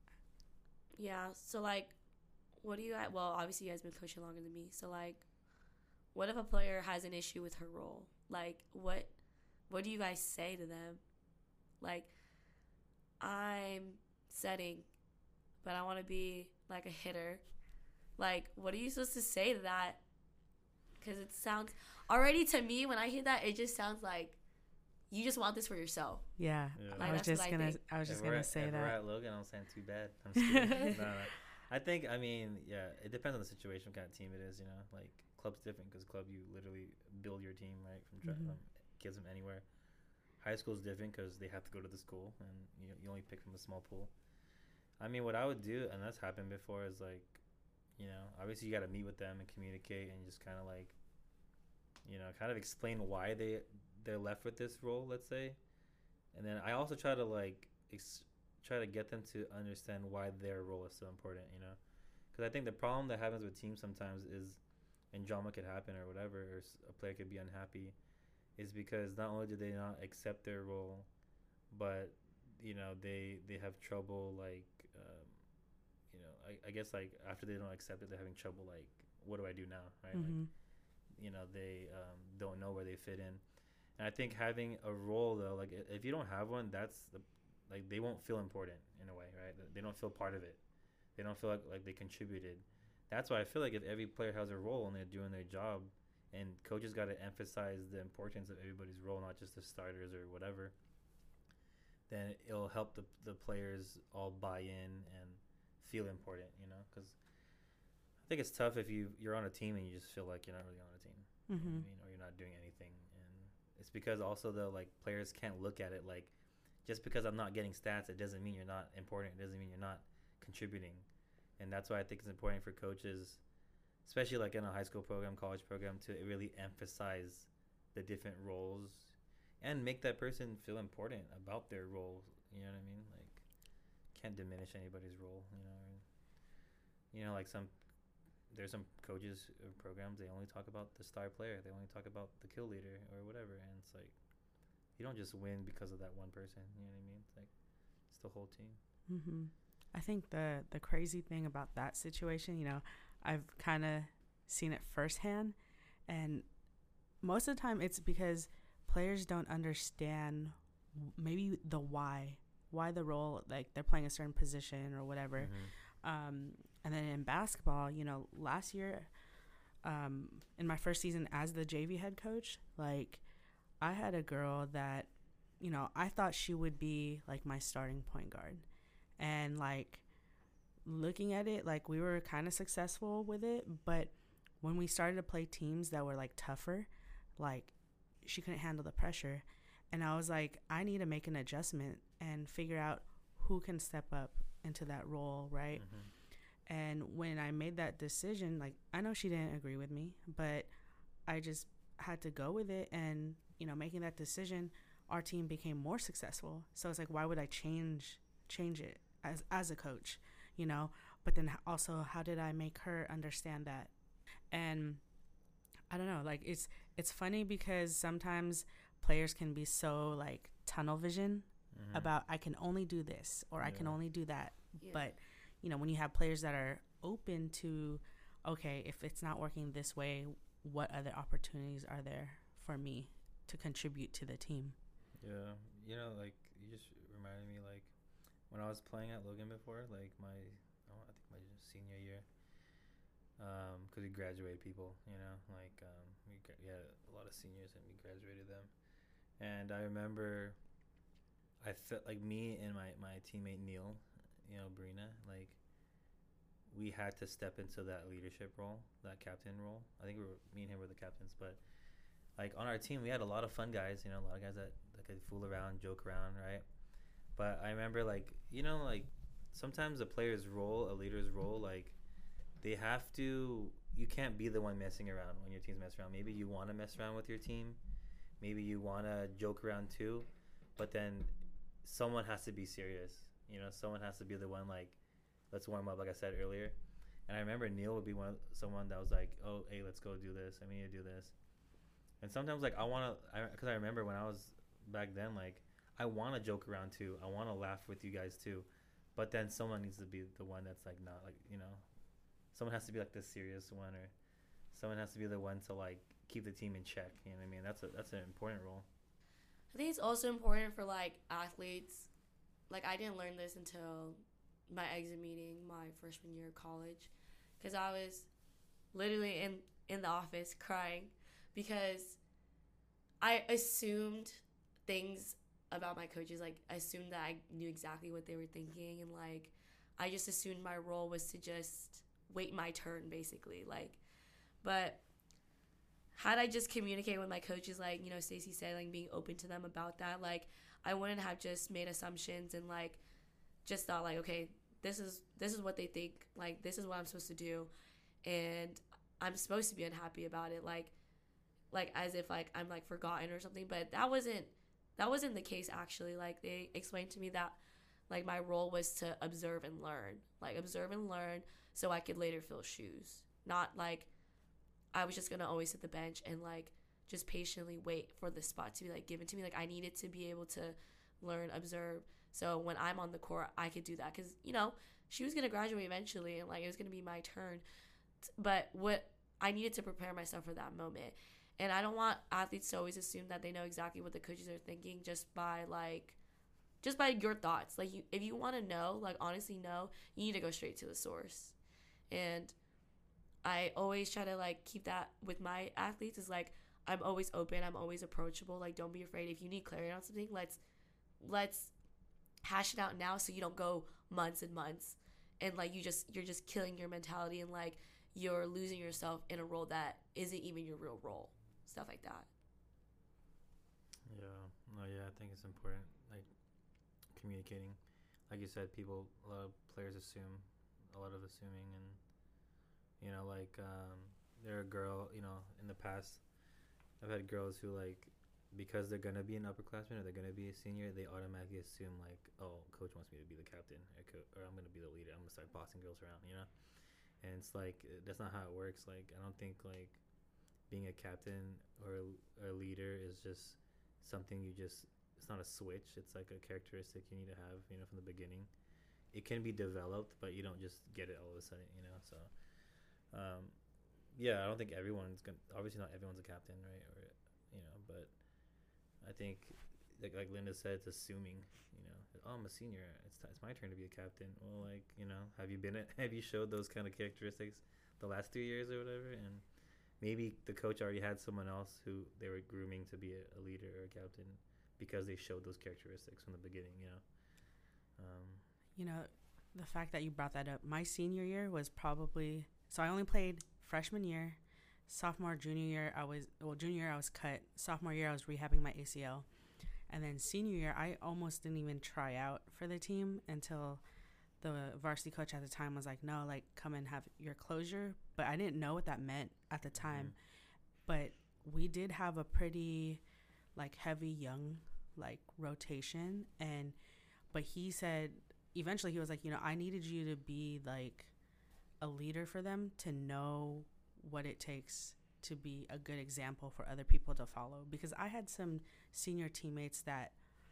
Yeah. So like, what do you? Well, obviously you guys been coaching longer than me. So like, what if a player has an issue with her role? Like, what? What do you guys say to them? Like, I'm setting, but I want to be like a hitter. Like, what are you supposed to say to that? Because it sounds already to me when I hear that, it just sounds like, you just want this for yourself. Yeah, Yeah. Like, I was just gonna. think. I was just If gonna at- say if We're that. at Logan. I'm saying too bad. I'm just no, no. I think. I mean, yeah. It depends on the situation, what kind of team it is. You know, like club's different because club you literally build your team right from, tra- Mhm. from kids from anywhere. High school is different because they have to go to the school and you you only pick from a small pool. I mean, what I would do, and that's happened before, is like, you know, obviously you got to meet with them and communicate and just kind of like, you know, kind of explain why they they're left with this role, let's say, and then I also try to like ex- try to get them to understand why their role is so important, you know, because I think the problem that happens with teams sometimes is, and drama could happen or whatever, or a player could be unhappy, is because not only do they not accept their role, but you know they they have trouble like um, you know I, I guess like after they don't accept it they're having trouble like what do i do now right? Like Mhm. You know they um, don't know where they fit in. And i think having a role though like if you don't have one that's the like they won't feel important in a way right? They don't feel part of it. They don't feel like, like they contributed. That's why i feel like if every player has a role and they're doing their job and coaches got to emphasize the importance of everybody's role not just the starters or whatever then it'll help the, the players all buy in and feel important you know? Because i think it's tough if you you're on a team and you just feel like you're not really on a team Mm-hmm. you know. I mean, or you're not doing anything. And it's because also though, like players can't look at it like just because I'm not getting stats, it doesn't mean you're not important. It doesn't mean you're not contributing. And that's why I think it's important for coaches, especially like in a high school program, college program, to really emphasize the different roles and make that person feel important about their role. You know what I mean? Like can't diminish anybody's role. You know. You know, like some there's some coaches or programs they only talk about the star player they only talk about the kill leader or whatever and it's like you don't just win because of that one person you know what i mean it's like it's the whole team hmm I think the the crazy thing about that situation, you know, I've kind of seen it firsthand, and most of the time it's because players don't understand maybe the why, why the role, like they're playing a certain position or whatever. Mhm. Um, and then in basketball, you know, last year, um, in my first season as the JV head coach, like I had a girl that, you know, I thought she would be like my starting point guard. And like looking at it, like we were kind of successful with it, but when we started to play teams that were like tougher, like she couldn't handle the pressure. And I was like, I need to make an adjustment and figure out who can step up into that role, right? Mhm. And when I made that decision, like I know she didn't agree with me, but I just had to go with it and, you know, making that decision, our team became more successful. So it's like why would I change change it as as a coach, you know? But then also how did I make her understand that? And I don't know, like it's it's funny because sometimes players can be so like tunnel vision Mhm. about I can only do this or I can only do that. Yeah. But you know, when you have players that are open to, okay, if it's not working this way, what other opportunities are there for me to contribute to the team? yeah you know like you just reminded me like when i was playing at logan before like my oh, i think my senior year um because we graduated people you know like um we, gra- we had a lot of seniors and we graduated them and i remember i felt like me and my my teammate neil you know brina like we had to step into that leadership role that captain role. I think we were me and him were the captains but like on our team we had a lot of fun guys you know a lot of guys that, that could fool around joke around right? But i remember like you know like sometimes a player's role a leader's role like they have to you can't be the one messing around when your team's messing around. Maybe you want to mess around with your team. Maybe you want to joke around too. But then someone has to be serious you know someone has to be the one like let's warm up like i said earlier and i remember neil would be one someone that was like oh hey let's go do this i need to do this and sometimes like I want to, because I, remember when I was back then, like I want to joke around too. I want to laugh with you guys too, but then someone needs to be the one that's like not like you know, someone has to be like the serious one, or someone has to be the one to like keep the team in check. You know what I mean? That's a that's an important role. I think it's also important for like athletes. Like I didn't learn this until my exit meeting my freshman year of college, because I was literally in in the office crying because I assumed things about my coaches like assumed that I knew exactly what they were thinking and like I just assumed my role was to just wait my turn basically like but had I just communicated with my coaches like you know Stacey said like being open to them about that like I wouldn't have just made assumptions and like just thought like okay this is this is what they think like this is what I'm supposed to do. And I'm supposed to be unhappy about it like like as if like I'm like forgotten or something. But that wasn't that wasn't the case actually. Like they explained to me that like my role was to observe and learn. Like observe and learn so I could later fill shoes. Not like I was just gonna always sit the bench and like just patiently wait for the spot to be like given to me like I needed to be able to learn observe so when I'm on the court I could do that because you know she was gonna graduate eventually and like it was gonna be my turn but what I needed to prepare myself for that moment and I don't want athletes to always assume that they know exactly what the coaches are thinking just by like just by your thoughts. Like you if you want to know, like honestly know, you need to go straight to the source. And I always try to like keep that with my athletes is like I'm always open, I'm always approachable. Like don't be afraid if you need clarity on something, let's let's hash it out now so you don't go months and months and like you just you're just killing your mentality and like you're losing yourself in a role that isn't even your real role stuff like that. Yeah. No. Yeah. I think it's important, like communicating. Like you said, people, a lot of players assume, a lot of assuming, and you know, like um, they're a girl. You know, in the past, I've had girls who like because they're gonna be an upperclassman or they're gonna be a senior, they automatically assume like, oh, coach wants me to be the captain, or, co- or I'm gonna be the leader. I'm gonna start bossing girls around, you know. And it's like that's not how it works. Like I don't think like being a captain or a, a leader is just something you just it's not a switch it's like a characteristic you need to have you know from the beginning it can be developed but you don't just get it all of a sudden you know so um, yeah i don't think everyone's gonna obviously not everyone's a captain right or you know but i think like, like Lynda said it's assuming you know oh i'm a senior it's, t- it's my turn to be a captain well like you know have you been it have you showed those kind of characteristics the last two years or whatever and maybe the coach already had someone else who they were grooming to be a, a leader or a captain because they showed those characteristics from the beginning. You know. Um, you know, the fact that you brought that up, my senior year was probably so I only played freshman year, sophomore, junior year. I was well, junior year I was cut. Sophomore year I was rehabbing my ACL, and then senior year I almost didn't even try out for the team until the varsity coach at the time was like, "No, like come and have your closure." But I didn't know what that meant at the time. Mm-hmm. But we did have a pretty like heavy young like rotation and but he said eventually he was like, "You know, I needed you to be like a leader for them to know what it takes to be a good example for other people to follow because I had some senior teammates that